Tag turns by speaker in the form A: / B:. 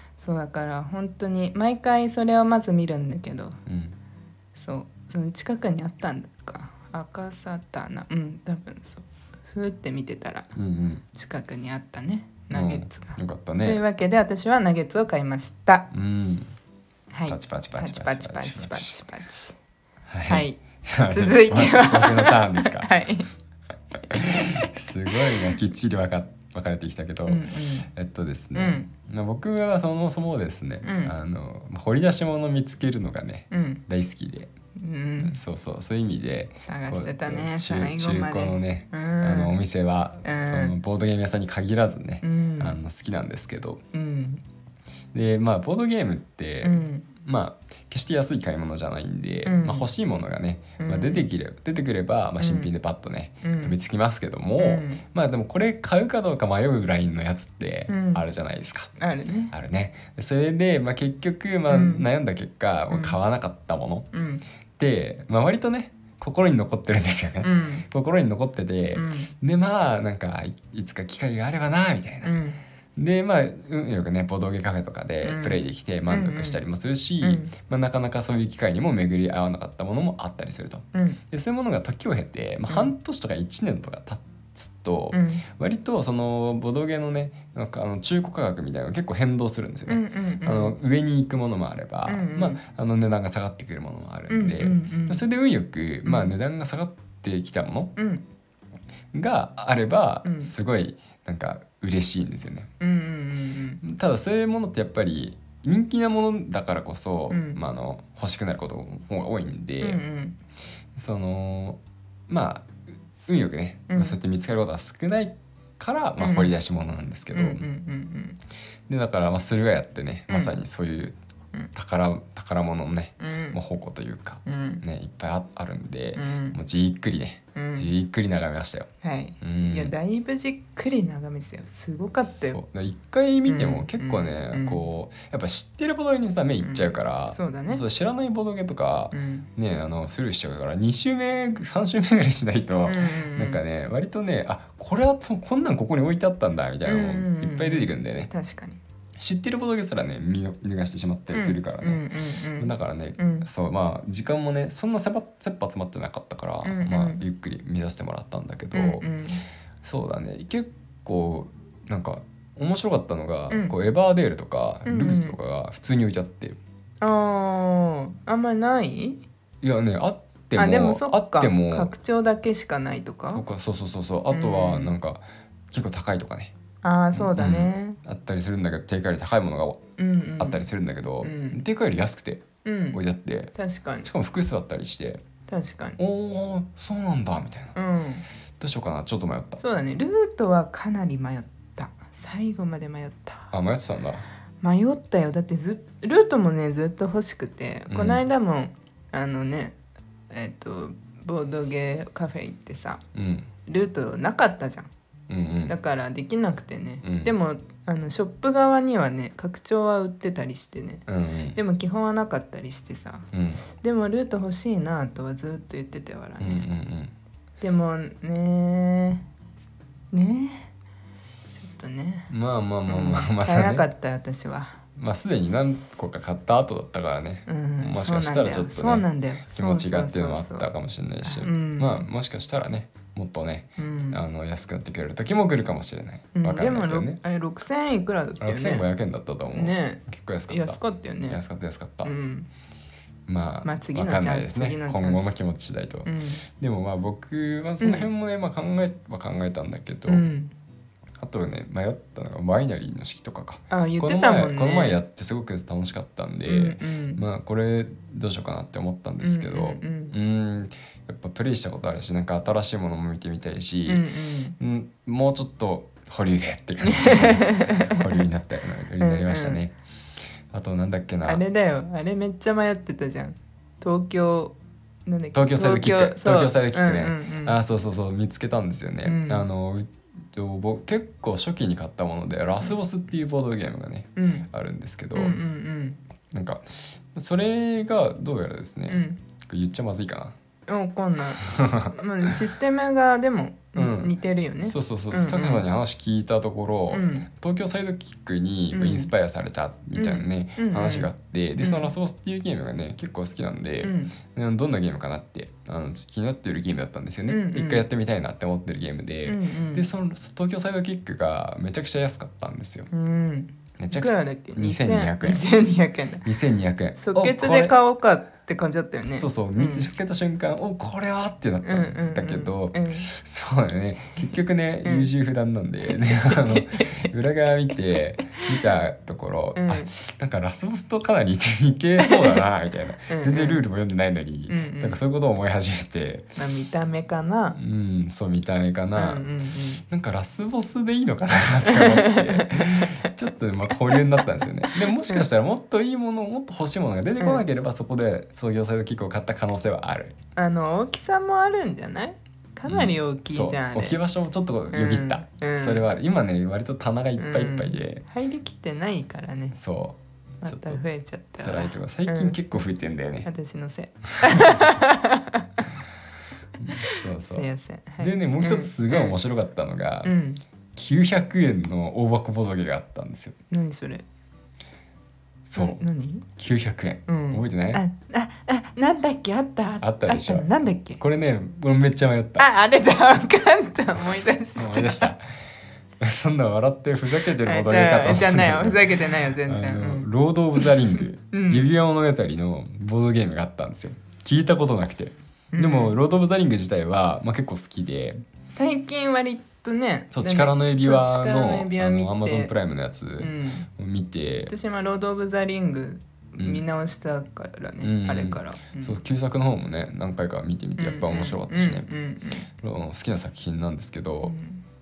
A: そうだから本当に毎回それをまず見るんだけど
B: うん
A: そうその近くにあったんだか赤サタナうん多分そうふーって見てたら
B: うんうん
A: 近くにあったねナゲッツが、
B: うんよかった
A: という
B: ね
A: わけで私はナゲッツを買いました
B: うん
A: はい
B: パチパチパ
A: パ
B: チ
A: チ
B: パ
A: パ
B: チ
A: チ
B: パ
A: パ
B: チ
A: チ
B: パ
A: パ
B: チ
A: チパチ
B: は
A: はい
B: 続
A: 続
B: い
A: い
B: て
A: て
B: は
A: は
B: 僕のターンですか
A: はい
B: すごいねきっちり分か分かれてきたけど、
A: うんうん
B: えっとですね、まあ僕はそもそもですね、
A: うん
B: あの掘り出し物見つけるのがね
A: うん
B: 大好きで、
A: うん
B: そうそうそういう意味で
A: 探してた
B: こう
A: ね
B: 中
A: 最
B: 中
A: 後まで
B: 古のね、
A: うん
B: あのお店は、
A: うん
B: そのボードゲーム屋さんに限らずね
A: う、ん
B: あの好きなんですけど
A: うん
B: でまあボードゲームって、
A: うん
B: まあ決して安い買い物じゃないんで、
A: うん
B: まあ、欲しいものがね、
A: うん
B: まあ、出てきれば出てくれば、まあ、新品でパッとね、
A: うん
B: 飛びつきますけども、
A: うん
B: まあでもこれ買うかどうか迷うラインのやつって
A: うん
B: あるじゃないですか。
A: あるね
B: あるね、でそれで、まあ、結局、まあ、
A: うん
B: 悩んだ結果、
A: うん
B: 買わなかったもの
A: うん
B: って、まあ、割とね心に残ってるんですよね。
A: うん
B: 心に残ってて、
A: うん
B: でまあなんかいいつか機会があればなみたいな
A: う、ん
B: でまあ運よくねボードゲーカフェとかで
A: うん
B: プレイできて満足したりもするし、
A: うんうん
B: まあ、なかなかそういう機会にも巡り合わなかったものもあったりすると
A: うん
B: でそういうものが時を経て、まあ、
A: うん
B: 半年とか1年とか経つと、
A: うん
B: 割とそのボードゲーのねなんかあの中古価格みたいなのが結構変動するんですよ
A: うん
B: ね。
A: うんうん
B: あの上に行くものもあれば、
A: うんうん
B: まあ、あの値段が下がってくるものもあ
A: う
B: るん
A: ん
B: で、
A: うんうん
B: それで運よく、まあ、
A: うん
B: 値段が下がってきたも
A: うん
B: のがあれば
A: うん
B: すごいなんか嬉しいんですよね。
A: うんうんうん
B: ただそういうものってやっぱり人気なものだからこそ、
A: うん
B: まあ、あの欲しくなることの方が多いんで、
A: うんうん
B: そのまあ運よくね、
A: うん
B: まあそうやって見つかることは少ないから、まあ、
A: うん
B: 掘り出し物なんですけど、
A: うんうん
B: でだからまあ駿河屋ってね
A: うん
B: まさにそういう
A: うん
B: 宝宝物のね、
A: うんうん
B: もう宝庫というか、
A: うん
B: ね、いっぱいああるんで
A: う、ん
B: もうじっくりね
A: うん
B: じっくり眺めましたよ。
A: はい
B: うん
A: いやだいぶじっくり眺めてたよすごかったよ
B: そうだ一回見ても
A: うん
B: 結構ね、
A: うん
B: こうやっぱ知ってるボドゲにさ目いっちゃうから、
A: そうだね
B: そう知らないボドゲとか
A: う、ん
B: ねあのスルーしちゃうから2周目3周目ぐらいしないと、
A: うん
B: なんかね割とねあこれはとこんなんここに置いてあったんだみたいなの
A: うんうん
B: も
A: うん
B: いっぱい出てくるんだよね、
A: 確かに
B: 知ってるボドゲすらね見の見逃してしまったりするからね、
A: うんうんうん
B: だからね、
A: うん
B: そうまあ時間もねそんなせば切羽詰まってなかったから、
A: うんうん
B: まあ、ゆっくり見させてもらったんだけど、
A: うんうん
B: そうだね結構なんか面白かったのが、
A: うん
B: こうエバーデールとか、
A: うんうん
B: ルクスとかが普通に置いてあって
A: あーあんまりない
B: いやねあっても
A: あでもそ
B: あ
A: っ
B: っ
A: か
B: ても
A: 拡張だけしかないと
B: そっ
A: か
B: かそうそうそうそうあとは
A: うん
B: なんか、結構高いとかね
A: ああそうだね
B: あったりするんだけど定価より高いもの
A: うんうん
B: があったりするんだけど、
A: うん
B: 定価より安くて
A: うん
B: 置いてあって
A: 確かに
B: しかも複数あったりして
A: 確かに
B: おおそうなんだみたいなど
A: うん
B: うしようかなちょっと迷った
A: そうだねルートはかなり迷った最後まで迷った
B: あ迷ってたんだ
A: 迷ったよだってずルートもねずっと欲しくて、
B: うん
A: この間もあのねえっ、とボードゲーカフェ行ってさ
B: うん
A: ルートなかったじゃん
B: うんうん
A: だからできなくてね、
B: うん
A: でもあのショップ側にはね拡張は売ってたりしてね
B: うんうん
A: でも基本はなかったりしてさ
B: うん
A: でもルート欲しいなとはずっと言ってたから
B: うんう
A: ね、
B: ん
A: でもねねちょっとね
B: うんまあまあまあまあ、
A: うん
B: ま
A: 買えな
B: だ
A: か
B: ね
A: ったよ私は。
B: まあすでに何個か買った後だったからね、
A: うん
B: もしかしたらちょっとね
A: そうなんだよ
B: 気
A: そうな
B: 持
A: んだよ
B: ちがっていうのもあっ
A: そう
B: たかもしれないし
A: そうそうそううん
B: まあもしかしたらねもっとね、
A: そうそううん
B: あの安くなってくれる時も来るかもしれない、
A: うん
B: わか
A: で
B: んな
A: も
B: いけど
A: ろ
B: ね
A: あれ6000円いくらだったよね
B: 6500円だったと思う、
A: ね
B: 結構安かった
A: 安かったよね
B: 安かった安かった
A: うん
B: まあ、
A: まあ次の
B: わかんないですね
A: チャンス次のチャンス
B: 今後の気持ち次第と、
A: うん
B: でもまあ僕はその辺もね、まあ、考えは考えたんだけど、
A: うん
B: あとね迷ったのがワイナリーの式とかか
A: あ言ってたもんね
B: この前この前やってすごく楽しかったんで、
A: うんうん
B: まあこれどうしようかなって思ったんですけど、
A: うんうん
B: うーんやっぱプレイしたことあるしなんか新しいものも見てみたいし
A: うんう、ん
B: うんもうちょっと保留でって感じ で保留になったようなになりましたね。あとなんだっけな
A: あれだよあれめっちゃ迷ってたじゃん東京なんだっけ
B: 東京サイドキック
A: そう
B: 東京サイドキックね、
A: うんうんうん
B: あそうそうそう見つけたんですよね。
A: うん
B: あのう僕結構初期に買ったものでラスボスっていうボードゲームがね
A: うん
B: あるんですけど、
A: うんうん
B: なんかそれがどうやらです
A: う
B: ね、
A: ん
B: 言っちゃまずいか
A: うんわかんないまあシステムがでも
B: う
A: に
B: ん
A: 似てるよね。
B: そうそうそう、
A: うんうん
B: 坂さんに話聞いたところ、
A: うん
B: 東京サイドキックに
A: うん
B: インスパイアされたみたいなね、
A: うんうん
B: 話があって、
A: ん
B: でそのラスボスっていうゲームがね結構好きなんで、
A: うん
B: うんどんなゲームかなってあの気になってるゲームだったんですよね、
A: うんうん
B: 一回やってみたいなって思ってるゲーム
A: う
B: で、
A: んうん
B: でその東京サイドキックがめちゃくちゃ安かったんですよ
A: うん、
B: めち
A: い
B: ゃく
A: く
B: ちゃ
A: らだっけ
B: 2200
A: 2200円だ
B: 2200円
A: 即決で
B: う
A: 買おうかって感じだったよね
B: そうそう見つけた瞬間、おこれはってなったんだけど、
A: うんうんうん
B: そうだね結局ね
A: うん
B: 優柔不断なんで、ねあの裏側見て見たところ、
A: うん
B: あなんかラスボスとかなり似てそうだなみたいな
A: うんうん
B: 全然ルールも読んでないのに、
A: うんうん
B: なんかそういうことを思い始めて
A: まあ見た目かな
B: うんそう見た目かな、
A: うんうんうん
B: なんかラスボスでいいのかなって思ってちょっとまあ保留になったんですよねでももしかしたらもっといいものもっと欲しいものが出てこなければ、そこで創業サイドキックを買った可能性はある
A: あの大きさもあるんじゃないかなり大きいじゃん、
B: そう
A: あ
B: 置き
A: れ
B: 場所もちょっとよぎった、
A: うんうん
B: それはある今ね割と棚がいっぱいいっぱいで、
A: 入りきってないからね
B: そう
A: ま
B: ちょったと
A: 増えちゃったわ
B: 辛いとか最近結構増えてんだよね、
A: 私のせい
B: そう
A: す
B: そ
A: いうません、はい
B: でねもう一つすごい面白かったのが、
A: うん、うん
B: 900円の大箱ボドゲがあったんですよ
A: 何それ
B: そう
A: な何
B: 900円、
A: うん
B: 覚えてない
A: あああなんだっけあった
B: あったでしょ
A: あのなんだっけ
B: これね俺めっちゃ迷った
A: ああれだわかった思い出した
B: 思い出した そんな笑ってふざけてるボドゲかと思
A: あ
B: っ
A: じゃあじゃあ
B: たん
A: ない
B: だ
A: よ
B: け
A: ふ
B: ど
A: ざけてないよ全
B: あ
A: 然、う
B: の
A: ん
B: ロード・オブ・ザ・リング、
A: うん
B: 指輪物語のボードゲームがあったんですよ聞いたことなくてでも、
A: うん
B: ロード・オブ・ザ・リング自体は、まあ、結構好きで
A: 最近割とね
B: そう
A: なんか
B: 力の指輪
A: そう力
B: の
A: 指
B: あ
A: 輪見て
B: のアマゾンプライムのやつ
A: うん、
B: を見て、
A: 私も「ロード・オブ・ザ・リング」見直したからね、
B: うん
A: あれから、うん
B: そう旧作の方もね何回か見てみてやっぱ面白かったしね、
A: うんうんうん
B: あの好きな作品なんですけ
A: うんう
B: ど、
A: ん